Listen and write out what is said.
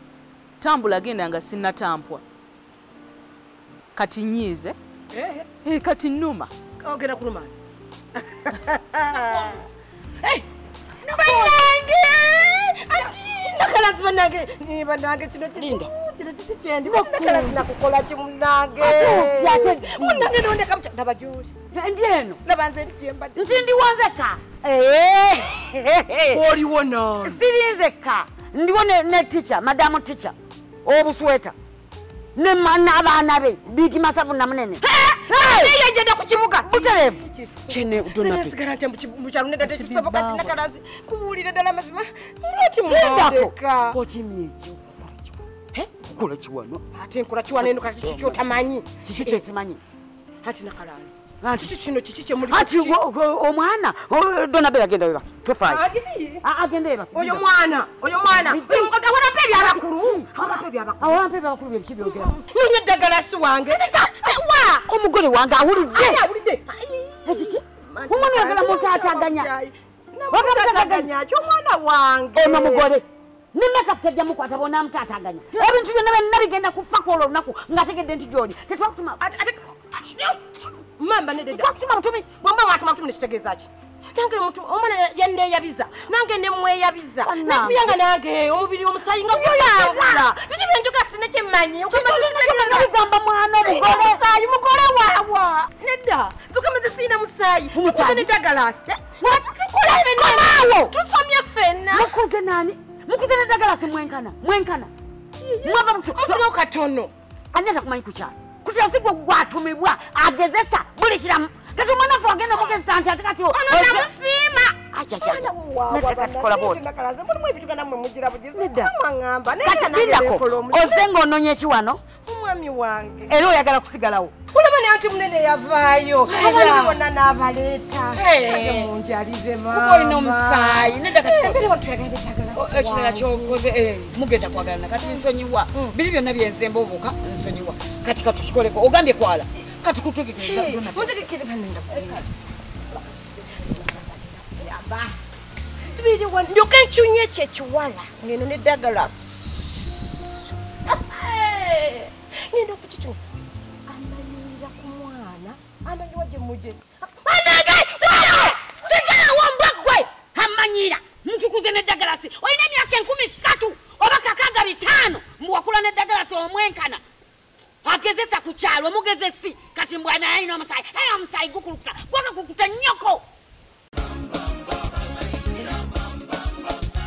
Tambula genda nga sinnatampwa kati nyiize Eh, kati nnuma. Ogenda banange ati nakalazi banange banange kino. Linda. Kino kiki kyendi sinakala sinakukola kimunange Ate otya, ate- munange. Nondeka mutya ndaba gyoli ndi eno? Laba nze ndi gyembadde nti ndiwonzeka oliwo nani sirinzeka ndiwo ne- ne tica madamu tica obusweta Ne ma- n'abaana be biigi masavu namunene yegenda ku kibuga. Butereevu. Kene donabe sigala nte mukyalo nedda Ekibibbaawo. tekisoboka tinakalanzi kubuulire ddala mazima. Geddako. mundeka okimye ekyo kukola kiwano ate nkola kiwaneno kati kiki kyotamanyi kiki ati nakalanzi Anti- kiki kino kiki kyemuli ati wo- wo- omwana? O- donabe agenda weba. Tofaayo agenda eba oyo mwana oyo mwana. Awalampa ebyabakulu? Awalampa ebyabakulu. Awalampa ebyabakulu bye biki byogera. Nonya eddagala si wange. Wa? Omugole wange awulidde. Ekiki omwana oyagala mutaataganya namutaataganya kyomwana wange? Ono mugole ne mekapu tejja mukwata bona mutaataganya. Ebintu byonna byonna bigenda kufa ku olwo olunaku ng'ategedde nti gyoli. Tetwakutuma mamba nededa twakutuma butumi bwemba mwatuma mutumi nekitegeeza ki? Nange omuntu omwana yanneeyabiza nange nemweyabiza Bannange. nekubiyanga nange omubiri omusayi nga guyambula biki byenjuka sine kyemmanyi bigamba mwana omugole. musayi mugole waawa nedda zukameze siina musayi Omusayi? neddagalase Komaawo! tusomye ffenna. Mukuze nani mukuze neddagala si mwenkana mwenkana. Mwava mutunawo katono. Ani atakumanyi kukyalo kukyalo si gwe gwatumibwa agezesa buli kiramu. Kati omwana ffe agenda mugezesa nti ate kati namusiima kikola bwoti. Mulimu ebituga nammwe mugira bugizi. Nedda. mwaŋŋamba kati biddako oze ng'onoonya ekiwano omwami wange. era oyagala kusigalawo olaba naye nti munene yavaayo. Abaana bonna n'abaleeta. Munjalize kuba olina omusaayi ekirala kyokoze eh, mugenda kwagalana kati nsonyiwa biri byonna byenzemba obuuka nsonyiwa. Kati katukikoleko ogambye kwala. Kati kutegekeza ndyoka enkyunya ekyo ekiwala ngeno neddagala. Ngenda okukicu amanyira ku mwana amanyiwa gye muje? Anage sigalawo mbwa ggwe ammanyiira ntukuze neddagalasi olina emyaka enkumi ssatu oba kakaaga bitaano muwakula neddagalasi omwenkana. Agezesa ku kyalo omugezesi kati mbwanayalina omusayi era omusayi gukulukuta gwakakulukuta nnyoko.